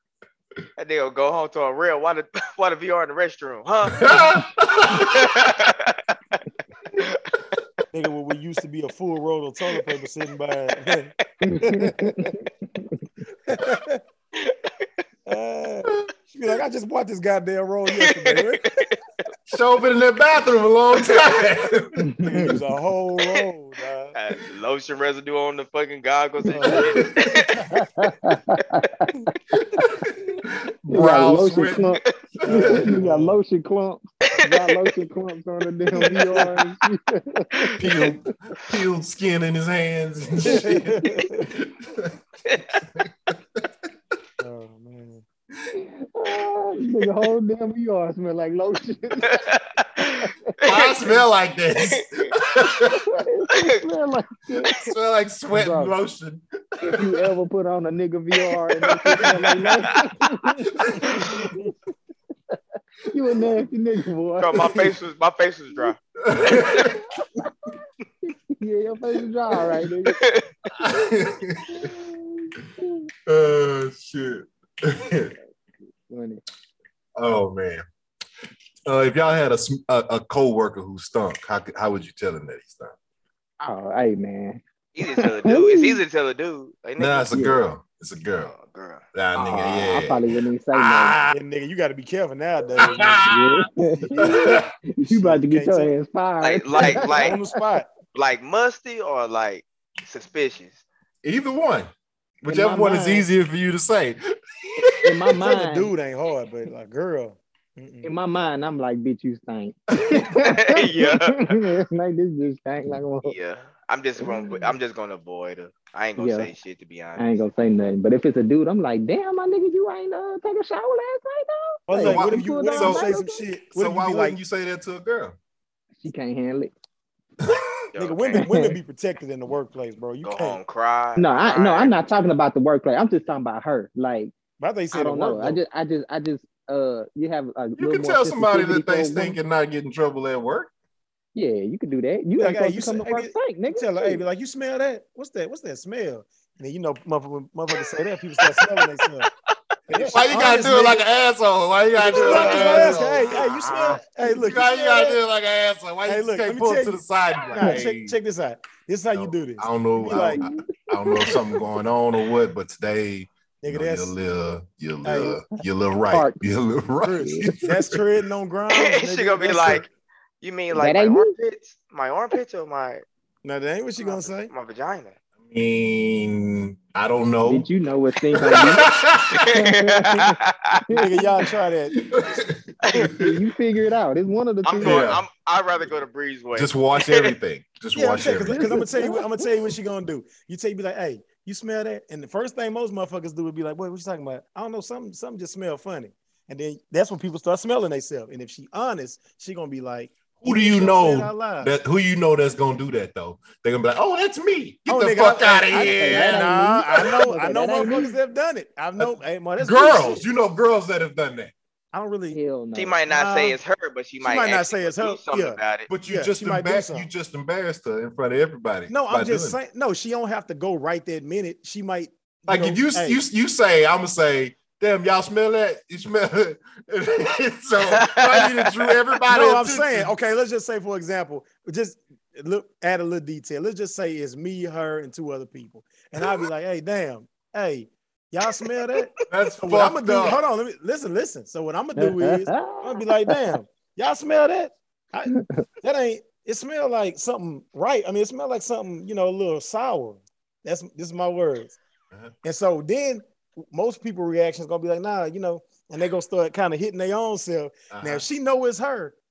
that nigga gonna go home to a real why the why the VR in the restroom huh Nigga, Nigga, what we used to be a full roll of toilet paper sitting by. it. Uh, she be like, I just bought this goddamn roll yesterday. Show been in that bathroom a long time. Nigga, It's a whole roll. dawg. Uh, lotion residue on the fucking goggles and Uh. shit. You got Brow lotion sweat. clump. you got lotion clump. You got lotion clumps on the damn Ah, VR. and shit. peeled, peeled skin in his hands and shit. oh man. Ah, this nigga whole damn yard smell like lotion. I smell like this. smell like I smell like sweat Bro. and lotion. if you ever put on a nigga VR and that shit smell like lotion. you a nasty nigga boy. Bro, my face was my face was dry. Yeah, your face is dry right nigga. oh shit. Funny. oh man. Uh, if y'all had a, sm- a a coworker who stunk, how could, how would you tell him that he stunk? Oh, hey man. Easy to tell a dude. It's easy to tell a dude. Like, Nah, nigga, it's a Yeah. girl. It's a girl. oh, girl. Nah, Oh, nigga, I yeah. probably wouldn't even say nothing. Ah. Yeah, nigga, you got to be careful nowadays. nigga. Yeah. Ah! you about to get Can't your ass fired. Like, like, on like, the spot. like musty or like suspicious. Either one. Whichever one is mind- easier for you to say. in my Tell the mind, dude ain't hard, but like, girl. mm-mm. in my mind, I'm like, bitch, you stink. Yeah. like this bitch stink. Like, well, Yeah, I'm just gonna I'm just gonna avoid her. I ain't gonna Yeah. say shit to be I honest. ain't gonna say nothing. But if it's a dude, I'm like, damn, my nigga, you ain't uh, take a shower last night though. I was Hey, like, why- what if you, pulled what if down you say my- some shit? So What if you why be wouldn't like, you say that to a girl? She can't handle it. Yo, nigga, can't women, okay. women be protected in the workplace, bro. You go home, can't. cry. No, I no, cry. I'm not talking about the workplace. I'm just talking about her. Like, But I think you said I don't at work, know. I though. just, I just, I just, uh you have a You little can more tell somebody that sensitivity they for a woman. stink and not get in trouble at work. Yeah, you can do that. You Like, ain't hey, supposed you to come say- to work hey, stank, You nigga. tell her, hey, be like, you smell that? What's that? What's that smell? And then you know, motherfuckers, motherfuckers say that, people start smelling themselves. And if Why you she gotta honest, do it like nigga, an asshole? Why you gotta do it I'm like an just gonna ask her, asshole? Ah. hey, hey, you smell? Hey, look, you Why you smell gotta that? do it like an asshole? Why you Hey, just look, let can't me pull it tell to you- the side? and be like, Nah, hey, check, check this out. This is how you no, do this. I don't know. You I don't, like- I, I don't know if something's going on or what, but today you Nigga, know, you're a that's little, you're a Hey. little, you're a little right. Park. You're a little right. Chris, that's treading on ground. she Oh, nigga. gonna be That's like, a- you mean That like my ain't me. armpits, my armpits or my now that ain't what she my, gonna say. my vagina? I mean, I don't oh. know. Oh. Did you know what stink on you? Nigga, y'all try that. you figure it out. It's one of the I'm two. going. Yeah. I'm. I'd rather go to breezeway. Just watch everything. Just Yeah, I'm watch saying, cause, everything. 'cause I'm gonna tell you, I'm gonna tell you what she gonna do. You tell you be like, hey, you smell that? And the first thing most motherfuckers do would be like, wait, what you talking about? I don't know, something, something just smell funny. And then that's when people start smelling themselves. And if she honest, she gonna be like, Who do "Bitch, you don't say it know out loud." that who you know that's gonna do that though? They're gonna be like, oh, that's me. Get Oh, the nigga, fuck I- out of I- I- here. that ain't nah, I me. know, Nigga, I know that ain't me. motherfuckers that have done it. I know, hey, man, that's bullshit. girls, you know girls that have done that. I don't really. Hell no. she might not say Nah. it's her, but she She might, might not actually say it's do her, something yeah. about it. But you Yeah, just she might do emba- you something. just embarrassed her in front of everybody. No, by I'm just doing saying. No, she don't have to go right that minute. She might. you it. Like know, if you hey, you you say, I'm gonna say, damn, y'all smell that? You smell it. so I need to drew everybody. no, I'm attention. saying. Okay, let's just say for example, just look add a little detail. Let's just say it's me, her, and two other people, and I'll be like, hey, damn, hey, y'all smell that? that's So fucked what I'm gonna do? up. Hold on, let me listen, listen. So what I'm gonna do is I'm gonna be like, damn, y'all smell that? I, that ain't. It smell like something right. I mean, it smell like something you know a little sour. That's this is my words. Uh-huh. And so then most people reactions gonna be like, nah, you know, and they gonna start kind of hitting their own self. Now Uh-huh. if she know it's her,